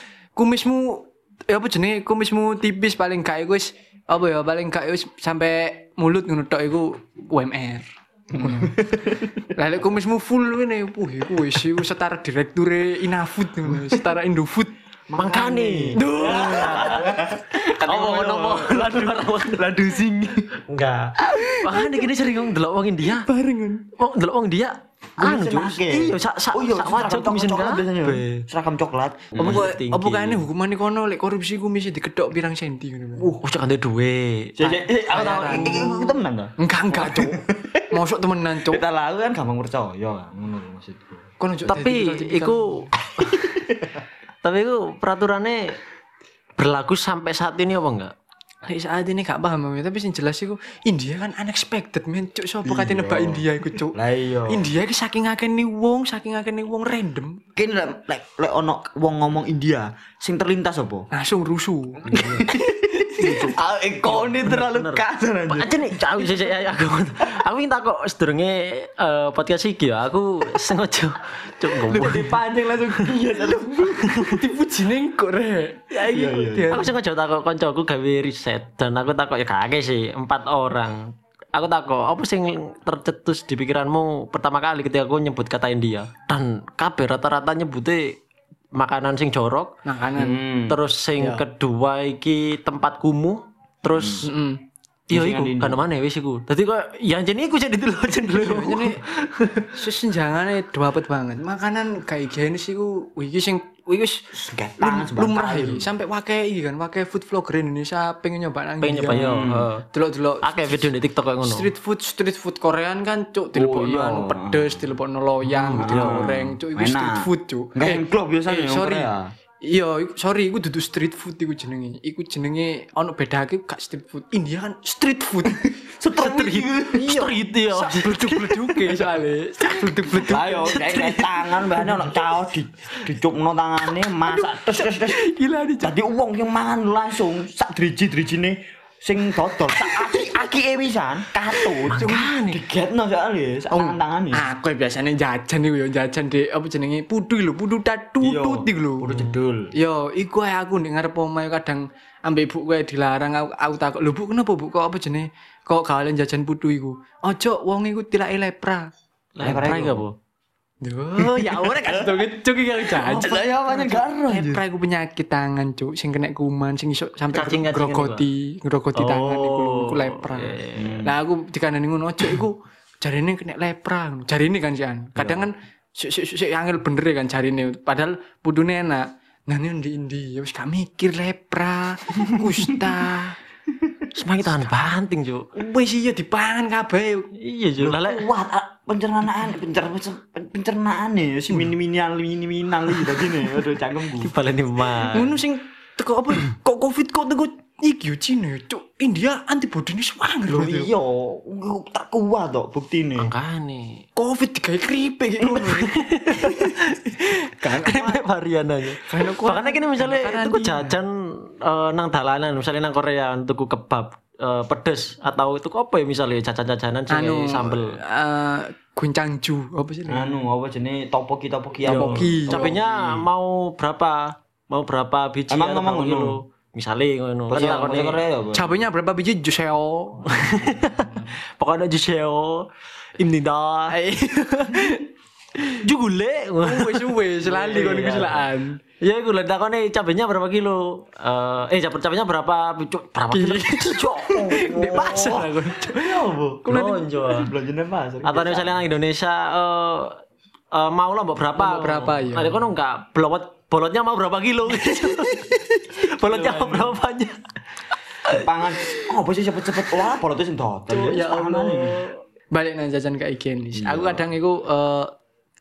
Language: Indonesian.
Kumismu ya apa jenenge kumismu tipis paling gak iku wis apa ya paling gak wis sampai mulut ngono tok iku UMR. Ngono. Lah lek kumismu full ngene wuh iku wis iku setara direkture Inafood ngono, setara Indofood. Mangkane. Duh. Apa ono ladu ladu sing. Enggak. Makane gini sering ngomong delok wong India. Barengan. Wong delok wong India. Anu Kumisin Cuk. akeh. Iya, sak sak Oh iya, sak seragam wajah kumisin coklat biasanya. kabeh. Seragam coklat. Hmm. Apa kok- apa kene hukumane kono lek korupsi kumis diketok pirang senti ngono. Oh. Uh, cak ndek dhuwit. Sih, sih, Nah, sih, aku tahu. Bayaran. Iki- iki- iki temenan ta? Enggak enggak, Cuk. Mosok temenan, Cuk. Kita lalu kan gampang percaya kan ngono lho maksudku. Kono Cuk, Tapi jadi tipikal- iku Tapi iku peraturannya berlaku sampai saat ini apa enggak? Lek saat ini gak paham Mami. tapi sing jelas iku India kan unexpected men cuk sapa kate nebak Iya. India iku cuk. Lah iya. India iki saking akeh wong, saking akeh wong random Kene lek lek lek ono wong ngomong India sing terlintas apa? langsung rusuh. Ah, kau ini terlalu Bener. kasar anjir. Aja nih, aku sih ya, aku. Aku minta kok sedurunge eh, podcast iki ya, aku sengaja cuk ngomong. dipancing langsung iya lalu dipuji ning kok rek. Ya iki Iya, kok iya. dia- Aku sengaja takok kancaku gawe riset dan aku takok ya kakek sih, empat orang. Aku takok apa sing tercetus di pikiranmu pertama kali ketika aku nyebut kata India dan kabeh rata-rata nyebute makanan sing jorok, makanan. terus sing Iya. kedua iki tempat kumuh, Hmm. terus Mm-mm. Iya Bajingan iku, di Indo. kan mana wis iku. Dadi kok ya jenenge iku jadi dulu dulu. Jadi sesenjangannya dapet banget. Makanan kayak gini sih ku, wih sing wih wis Segetan lum- lumrah sebantai. iki. Sampai wakai iki kan, wakai food vlogger Indonesia pengen nyoba nang Hmm. Pengen nyoba yo. Ah, heeh. Delok-delok Akeh video di TikTok kayak ngono. street food street food Korean kan cuk dilebokno Oh, iya. anu pedes dilebokno Hmm, loyang digoreng cuk iku Enak. street food cuk. Nggak engklok biasanya eh, yang sorry. Korea. Iya, iku- sorry, iku dudu street food iku jenenge. Iku jenenge ono bedake gak street food. India kan street food. Street. Iya. Street ya. Bleduk-bleduke soalnya. Bleduk-bleduk. Ayo, kayak tangan bahannya ono cao di dicukno tangane masak tes tes tes. Gila nih, Cak. Jadi uang yang mangan langsung sak driji-drijine sing dodol sak aki-akike pisan katut. Digetno soalnya sak ya. tangan-tangane. Aku yang biasanya jajan iku yo jajan di apa jenenge pudu lho, pudu tatutut iku lho. Udah jedul. Yo, iku ae aku ning ngarep omahe kadang ambek ibu kowe dilarang aku, aku takut, "Lho Bu, kenapa Bu kok apa jenenge? Kok kalian jajan putu iku?" Ojo wong iku tilake lepra. Lah prank Prank gak, Bu? Duh, ya ora kan sedang ngecuk iki aku jajan. Lah ya apanya gak ero. Lepra iku penyakit tangan, Cuk, sing kena kuman, sing iso sampe Cacing-cacingan grogoti, grogoti tangan iku lho, iku Oh, lepra. iya, iya, Lah aku dikandani ngono, "Cuk, iku jarine kena lepra." ngono. Jarine kan sian. Iya. Kadang kan sik sik sik angel bener ya kan jarine, padahal putune enak. Nah ini di Indi, ya wis gak mikir lepra, kusta. Semakin tahan banting, Cuk. Wis iya dipangan kabeh. Iya, Cuk. Lah lek Kuat ah, pencernaan, pencernaan, pencernaan nih, si mini minial, mini minial gitu tadi nih, aduh cangkemku. dibaleni mah. Ngono sing teko apa kok covid kok teko iki yo Cina, Cuk. India antibodine suwangi Loh lho. iya, iku terkuat tok buktine. Makane. Covid digawe kripe iki ngono. Kan kayak varian aja. Karena aku- Makanya gini misalnya karena tuku dia. jajan eh, nang dalanan, misalnya nang Korea tuku kebab eh, pedes atau itu apa ya misalnya jajan-jajanan sing Anu sambel. Eh guncangju apa sih? ini? Anu apa jenenge topoki topoki apa? Topoki. cabenya mau berapa mau berapa biji Emang atau ngomong berapa ngono? kilo? misalnya ngono Kan Bahasa takone, bahasa Korea ya, Bos? Cabenya berapa biji Juseo? pokoknya juseo imnida jugule Wis wis lali kon iku selaan. ya gue lihat takone cabenya berapa kilo Eh, eh cabe cabenya berapa Cuk, berapa kilo Oh, Cuk, Di pasar aku. Iya, Bu. lonjo ah. Belanjane pasar. atau ada misalnya nang Indonesia eh eh, mau lombok Lombok berapa berapa, iya. ada kono enggak bolot bolotnya mau berapa kilo bolotnya mau berapanya pangan. Oh, apa sih cepet-cepet. Wah, polote sing dodol. Ya Allah. Balik nang jajan ke higienis. Aku kadang iku eh